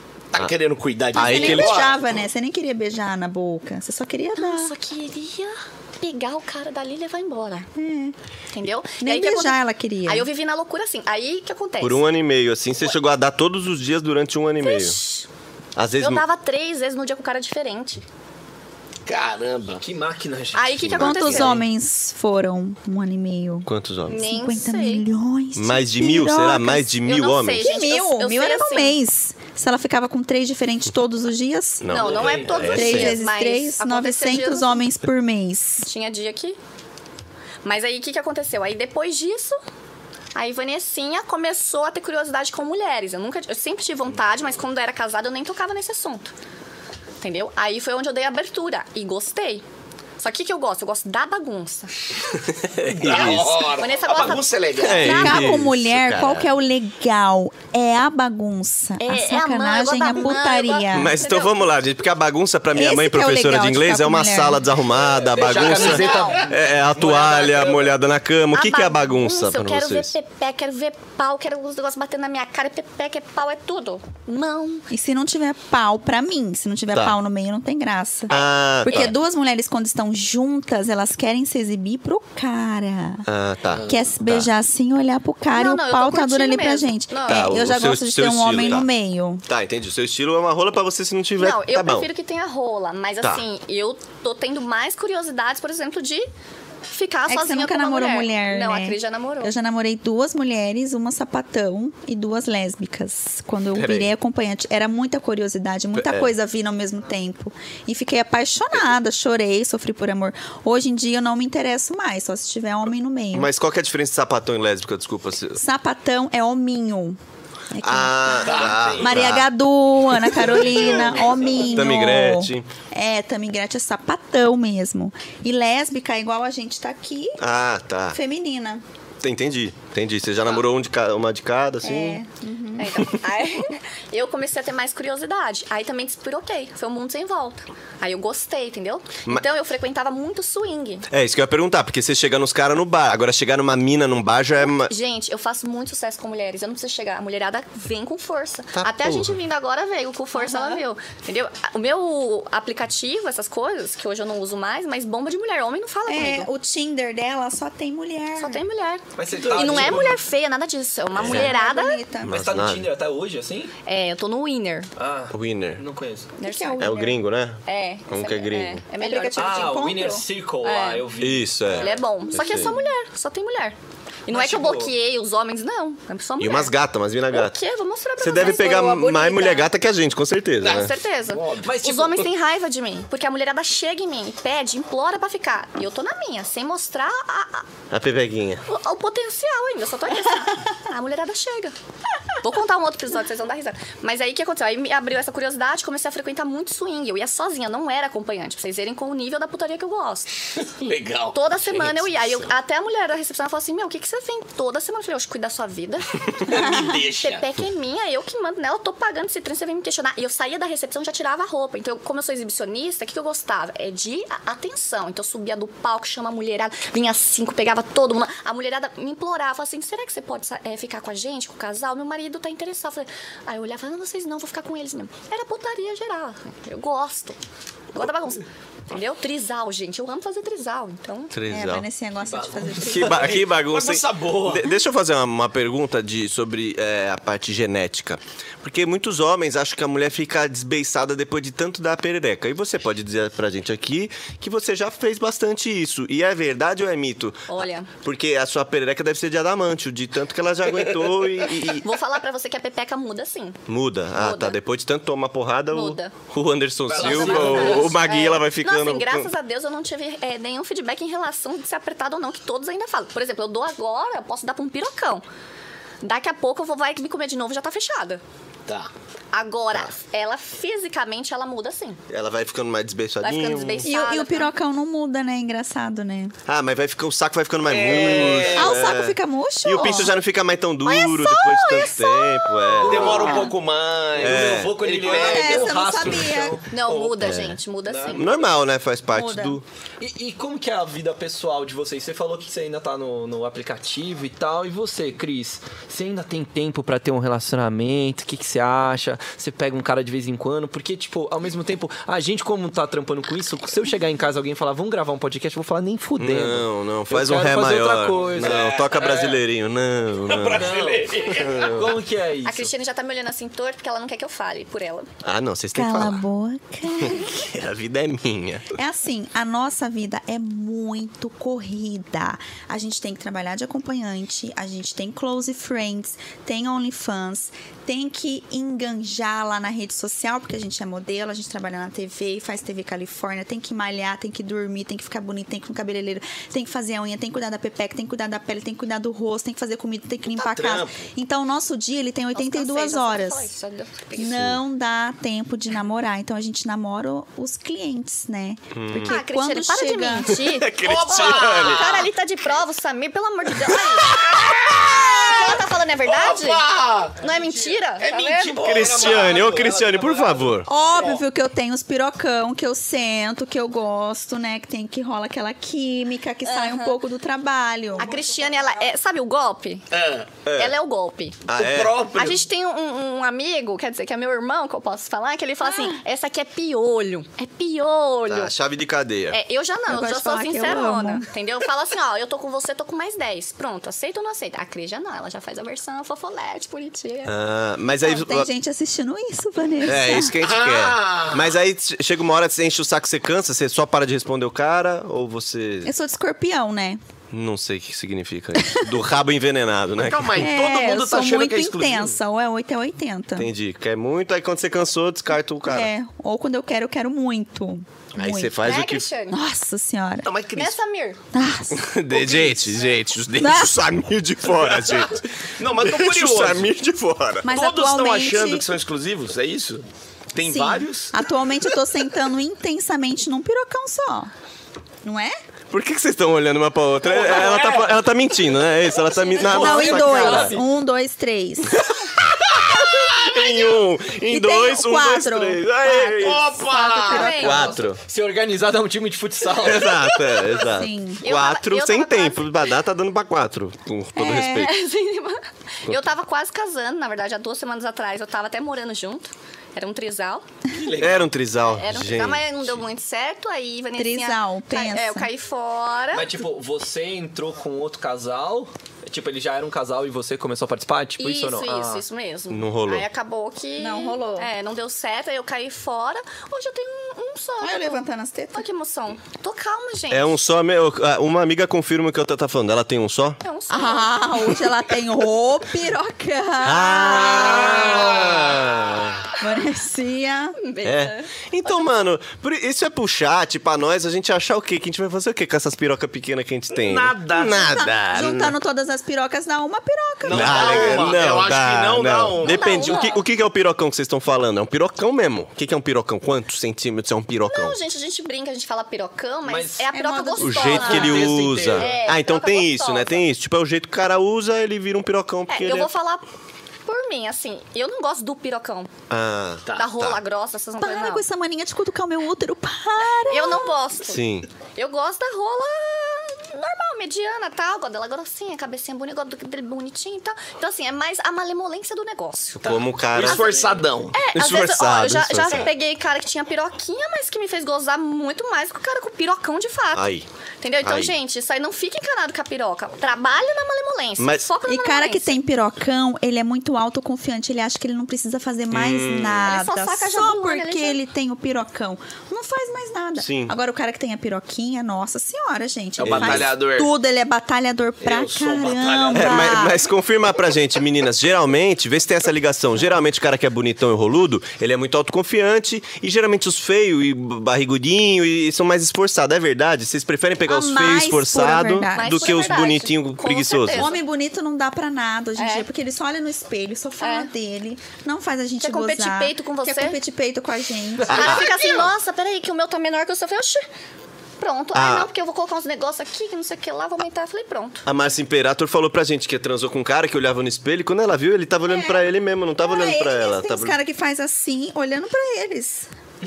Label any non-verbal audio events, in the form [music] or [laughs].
Tá querendo cuidar de Aí que Você mim nem ele- agora? beijava, né? Você nem queria beijar na boca. Você só queria eu dar. só queria pegar o cara dali e levar embora. Entendeu? E É. Nem aí, o que beijar aconte- ela queria. Aí eu vivi na loucura assim. Aí o que acontece? Por um ano e meio, assim, você chegou a dar todos os dias durante um ano e meio. Ixi, Às vezes. Eu dava três vezes no dia com um cara diferente. Caramba. Que máquina, gente. Aí o que, que aconteceu? Quantos homens foram um ano e meio? Quantos homens? Nem 50 sei. milhões. de Mais de mil? Será? pirocas. Mais de Eu mil não sei, homens? Que Gente, mil? eu- eu mil sei era no assim. mês. Se ela ficava com três diferentes todos os dias, Não, Não, não é todos os três dias, vezes mas três, acontecia 900 dias- homens por mês. Tinha dia que... Mas aí, o que, que aconteceu? Aí, depois disso, Aí Vanessinha começou a ter curiosidade com mulheres. Eu nunca, eu sempre tive vontade, mas quando eu era casada eu nem tocava nesse assunto. Entendeu? Aí foi onde eu dei a abertura e gostei. Só que o que eu gosto? Eu gosto da bagunça. Vanessa A gosta- bagunça é legal. É Ficar isso, com mulher, cara. qual que é o legal? É a bagunça, É- é a a mãe, sacanagem, eu a, gosto da mãe, eu putaria. gosto- Mas então Entendeu? vamos lá, gente, porque a bagunça pra minha Esse mãe, que é o professora legal de de inglês, ficar é com uma mulher. sala desarrumada, a Deixar a bagunça camiseta- é, é a toalha molhada na cama. O que, que é a bagunça pra Eu quero vocês? ver pepé, quero ver pau, quero os negócios batendo na minha cara. É Pepé, que é pau, é tudo. Não. E se não tiver pau, pra mim, se não tiver Tá. pau no meio, não tem graça. Ah, Porque tá. duas mulheres, quando estão juntas, elas querem se exibir pro cara. Ah, tá. Quer se beijar assim, olhar pro cara Não, e o não, eu pau tô tá duro ali curtindo pra mesmo. gente. Não. Tá, É, eu o já seu- gosto de seu ter um estilo, homem tá. no meio. Tá, entendi. O seu estilo é uma rola pra você se não tiver. Não, eu tá bom. prefiro que tenha rola, mas Tá. assim, eu tô tendo mais curiosidades, por exemplo, de ficar É que Tá sozinha você nunca com uma namorou mulher, Não, né? a Cris já namorou. Eu já namorei duas mulheres, uma sapatão e duas lésbicas. Quando eu Peraí. virei acompanhante, era muita curiosidade, muita É. coisa vindo ao mesmo tempo. E fiquei apaixonada, chorei, sofri por amor. Hoje em dia eu não me interesso mais, só se tiver homem no meio. Mas qual que é a diferença de sapatão e lésbica? Desculpa. Se... Sapatão é hominho. É que- Ah, tá. Maria tá. Gadu, Ana Carolina, Hominho. Tamigrete. É, Tamigrete é sapatão mesmo. E lésbica, igual a gente tá aqui, Ah, tá. feminina. Entendi. Entendi. Você já namorou um de ca- uma de cada, assim? É, então, aí, [laughs] eu comecei a ter mais curiosidade. Aí também despiroquei. Foi um mundo sem volta. Aí eu gostei, entendeu? Ma- Então eu frequentava muito swing. É. isso que eu ia perguntar, porque você chega nos caras no bar. Agora, chegar numa mina num bar já é. ma- Gente, eu faço muito sucesso com mulheres. Eu não preciso chegar. A mulherada vem com força. Tá Até a gente porra. vindo agora veio com força, ela veio. Entendeu? O meu aplicativo, essas coisas, que hoje eu não uso mais, mas bomba de mulher. Homem não Tá fala É, comigo. o Tinder dela só tem mulher. É, Só tem mulher. Mas você tá, e não é tipo, mulher feia, nada disso. É uma mulherada. mulherada. Bonita. Mas tá no Nada. Tinder até hoje, assim? É, eu tô no winner. Ah, Winner. não conheço. O que é É o gringo, né? É. Um que é gringo. É, é melhor. Aplicativo. de Ah, encontro? o Winner Circle, ah, eu vi. Isso, é. Ele é bom. Só que é Esse só aí. mulher. Só tem mulher. E não Mas, é que eu tipo, bloqueei os homens, não. É só mulher. E umas gatas, umas mina O gata. quê? Vou mostrar pra Você vocês. deve pegar Boa, mais bonita. mulher gata que a gente, com certeza, Com né? certeza. Óbvio. Mas, Os tipo- homens têm raiva de mim, porque a mulherada chega em mim, pede, implora pra ficar. E eu tô na minha, sem mostrar a- a- A pepeguinha. o, o potencial ainda. Eu só tô aí assim. A mulherada chega. Vou contar um outro episódio, vocês vão dar risada. Mas aí o que aconteceu? Aí me abriu essa curiosidade, comecei a frequentar muito swing. Eu ia sozinha, não era acompanhante. Pra vocês verem com o nível da putaria que eu gosto. É. Legal. Toda semana eu ia. Aí eu- até a mulher da recepção ela falou assim: Meu, o que, que você vem toda semana? Eu falei: Eu cuido da sua vida. [laughs] Me deixa. Pepe que é minha, eu que mando nela, eu tô pagando esse trem, você vem me questionar. E eu saía da recepção e já tirava a roupa. Então, eu- como eu sou exibicionista, o que, que eu gostava? É de a- atenção. Então, eu subia do palco, chama a mulherada, vinha cinco, pegava todo mundo. A mulherada me implorava, falava assim: será que você pode sa- eh, ficar com a gente, com o casal? Meu marido tá interessado. Eu Falei, aí eu olhava, não, vocês não, vou ficar com eles mesmo. Era putaria geral. Eu gosto. Eu gosto da bagunça. Entendeu? Trisal, gente. Eu amo fazer trisal. Então. É, a Trisal. Vanessinha gosta de fazer trisal. Que, ba- que bagunça. Bagunça hein? boa. De- deixa eu fazer uma, uma pergunta de, sobre é, a parte genética. Porque muitos homens acham que a mulher fica desbeiçada depois de tanto dar a perereca. E você pode dizer pra gente aqui que você já fez bastante isso. E é verdade ou é mito? Olha. Porque a sua perereca deve ser de adamante, de tanto que ela já aguentou e. e- e- Vou falar pra você que a pepeca muda sim. Muda. Ah, Muda. tá. Depois de tanto tomar porrada, o, Muda. o Anderson Vai lá, Silva, vai lá. o, o Magui, É. ela vai ficando. Não, assim, graças a Deus eu não tive é, nenhum feedback em relação de ser apertado ou não, que todos ainda falam. Por exemplo, eu dou agora, eu posso dar pra um pirocão. Daqui a pouco eu vou vai me comer de novo já tá fechada. Tá. Agora, ela fisicamente ela muda sim. Ela vai ficando mais Vai desbeiçadinha. ficando E, o- desbeiçada. e o pirocão não muda, né? Engraçado, né? Ah, mas vai ficar, o saco vai ficando mais murcho. Ah, o é. saco fica murcho? E o pinto já não fica mais tão é duro depois de tanto tempo. É. Demora um pouco mais. É. Eu vou quando ele Ele pega, pega, É. um eu eu não raspo no sabia. chão. Não, muda, é. gente, muda sim. Normal, né? Faz parte Muda. do. E, e como que é a vida pessoal de vocês? Você falou que você ainda tá no, no aplicativo e tal. E você, Cris? Você ainda tem tempo pra ter um relacionamento? O que, que você acha? Você pega um cara de vez em quando? Porque, tipo, ao mesmo tempo, a gente, como tá trampando com isso, se eu chegar em casa e alguém falar, vamos gravar um podcast, eu vou falar, nem fudendo. Não, não, Eu faz um quero ré fazer maior. outra coisa. Não, É. toca brasileirinho. Não, não. Como que é A isso? Cristina já tá me olhando assim torto porque ela não quer que eu fale por ela. Ah, não, vocês têm que Cala a falar. boca. A vida é [laughs] minha. É assim, a nossa vida é muito corrida. A gente tem que trabalhar de acompanhante, a gente tem close friends, tem OnlyFans, tem que se enganjar lá na rede social, porque a gente é modelo, a gente trabalha na TV e faz TV Califórnia, tem que malhar, tem que dormir, tem que ficar bonito, tem que ir no cabeleireiro, tem que fazer a unha, tem que cuidar da pepeca, tem que cuidar da pele, tem que cuidar do rosto, tem que fazer comida, tem que limpar a casa. trampo. Então, o nosso dia, ele tem Nossa, 82 cansei só de falar horas. isso, já deu Hum. preguiça. Não dá tempo de namorar. Então a gente namora o- os clientes, né? Porque Ah, quando Cristiane, para chega... de [laughs] mentir. Cristiane. Opa! Cara, ali tá de prova, o Samir, pelo amor de Deus. Aí. Ela tá falando é verdade? Opa! Não é mentira? É Tá mentira. vendo? Pô, Cristiane, ô namorado, Cristiane, ela tá por favor. Óbvio que eu tenho os pirocão, que eu sento, que eu gosto, né? Que tem que rola aquela química, que sai um pouco do trabalho. A Cristiane, ela é. Sabe o golpe? namorada. Ah, Ela é o golpe. Ah, o é? próprio. A gente tem um, um amigo, quer dizer, que é meu irmão, que eu posso falar, que ele fala assim: essa aqui é piolho. É piolho. Tá, chave de cadeia. É, eu já Eu não, eu, gosto já de sou falar que eu sincerona. amo. Entendeu? Eu falo assim, ó, eu tô com você, tô com mais 10. Pronto, aceita ou não aceita? A Cris já não, ela já faz a versão fofolete, bonitinha. Ah, mas aí. Tem gente assistindo isso, Vanessa. É, isso que a gente Ah! quer. Mas aí che- chega uma hora que você enche o saco, você cansa, você só para de responder o cara, ou você. Eu sou de escorpião, né? Não sei o que significa isso. Do rabo envenenado, né? Calma aí, todo é, mundo eu tá sou achando muito que é exclusivo. intensa, ou é 8 é 80. Entendi. Quer muito, aí quando você cansou, descarta o cara. É, ou quando eu quero, eu quero muito. Aí muito. É você faz né, o que. Cristiane? Nossa senhora. Não, mas Cris, Né, Samir? Nossa. De- gente, gente, deixa Ah. o Samir de fora, gente. Não, mas tô [laughs] Deixa o curioso. Samir de fora. Mas todos estão atualmente- achando que são exclusivos, é isso? Tem Sim. vários? Atualmente eu tô sentando intensamente num pirocão só. Não é? Por que, que vocês estão olhando uma pra outra? Ela, ela tá, ela tá mentindo, né? É isso, ela tá mentindo. Na não, em nossa dois. cara. Um, dois, três. Em um, em E tem dois, um, dois, quatro. três. Aê! Opa! Tá vendo? Quatro. Se organizar dá um time de futsal. Exato, é, exato. Sim. Eu Quatro tava- eu sem tava quase- tempo. Badá tá dando pra quatro, com todo respeito. É, [laughs] assim, tipo, eu tava quase casando, na verdade, há duas semanas atrás. Eu tava até morando junto. Era um trisal. Era um trisal, Era um gente. trisal, mas não deu muito certo. Aí, Vanessinha... Trisal, cai- pensa. É, eu caí fora. Mas, tipo, você entrou com outro casal? Tipo, ele já era um casal e você começou a participar? Tipo, isso, Isso, ou não? isso, Ah. isso mesmo. Não rolou. Aí acabou que... Não rolou. É, não deu certo, aí eu caí fora. Hoje eu tenho um, um só. Olha eu levantando as tetas. Olha que emoção. Tô calma, gente. É um só. meu- ah, Uma amiga confirma o que eu tá falando. Ela tem um só? É um só. Ah, hoje ela tem o pirocão. Ah! Parecia. É. Então, mano, por- isso é puxar, tipo, pra nós, a gente achar o quê? Que a gente vai fazer o quê com essas pirocas pequenas que a gente Ah. tem? Nada. Nada. Tá Juntando todas as pirocas, dá uma piroca. Ah, Não. Dá, dá legal. uma. Eu acho que não dá uma. Depende. Não O, dá que, uma. o que que é o pirocão que vocês estão falando? É um pirocão mesmo. O que que é um pirocão? Quantos centímetros é um pirocão? Não, gente, a gente brinca, a gente fala pirocão, mas, Mas é a piroca moda do gostosa. o jeito que ele O texto usa. inteiro. É, ah, então piroca tem isso, né? gostosa. Tem isso. Tipo, é o jeito que o cara usa, ele vira um pirocão porque É, eu ele vou é... falar por mim, assim, eu não gosto do pirocão, Ah, da rola grossa, essas não coisas, Para não. com essa mania de cutucar o meu útero, para! Eu não gosto. sim. Eu gosto da rola normal, mediana, tal, gosto dela grossinha, cabecinha bonita, gosto dele bonitinho e tal. Então, assim, é mais a malemolência do negócio. Tá. Como o cara... Esforçadão. É, às vezes, ó, Esforçado, eu já, já esforçado. peguei cara que tinha piroquinha, mas que me fez gozar muito mais que o cara com pirocão de fato. Aí. Entendeu? Então, Aí. gente, isso aí não fica encanado com a piroca. Trabalha na malemolência. Mas- Foca na E cara que malemolência. tem pirocão, ele é muito autoconfiante, ele acha que ele não precisa fazer mais Hum. nada. Ele só saca a né, jabulona, porque ele, ele já- tem o pirocão. Não faz mais nada. Sim. Agora o cara que tem a piroquinha, nossa senhora, gente. É o ele faz batalhador. Tudo, ele é batalhador pra Eu sou um caramba. batalhador. É, mas, mas confirma pra gente, meninas. Geralmente, vê se tem essa ligação. Geralmente, o cara que é bonitão e roludo, ele é muito autoconfiante. E geralmente, os feios e b- barrigudinho e são mais esforçados. É verdade? Vocês preferem pegar A os mais feios pura esforçados verdade. do Mais que pura os verdade. bonitinhos Com preguiçosos? certeza. Homem bonito não dá pra nada hoje em É. dia, porque ele só olha no espelho, só fala É. dele, não faz a gente Quer gozar. competir peito com você? Quer competir peito com a gente. O Ah. cara fica assim, nossa, peraí, que o meu tá menor que o seu. Eu falei, oxi, pronto. Ah. Ah, não, porque eu vou colocar uns negócios aqui, que não sei o que lá, vou aumentar. Eu falei, pronto. A Márcia Imperator falou pra gente que transou com um cara que olhava no espelho e quando ela viu, ele tava olhando pra ele mesmo, não tava olhando pra Ah, eles, ela. É, Tem Tava... uns caras que faz assim, olhando pra eles. [laughs]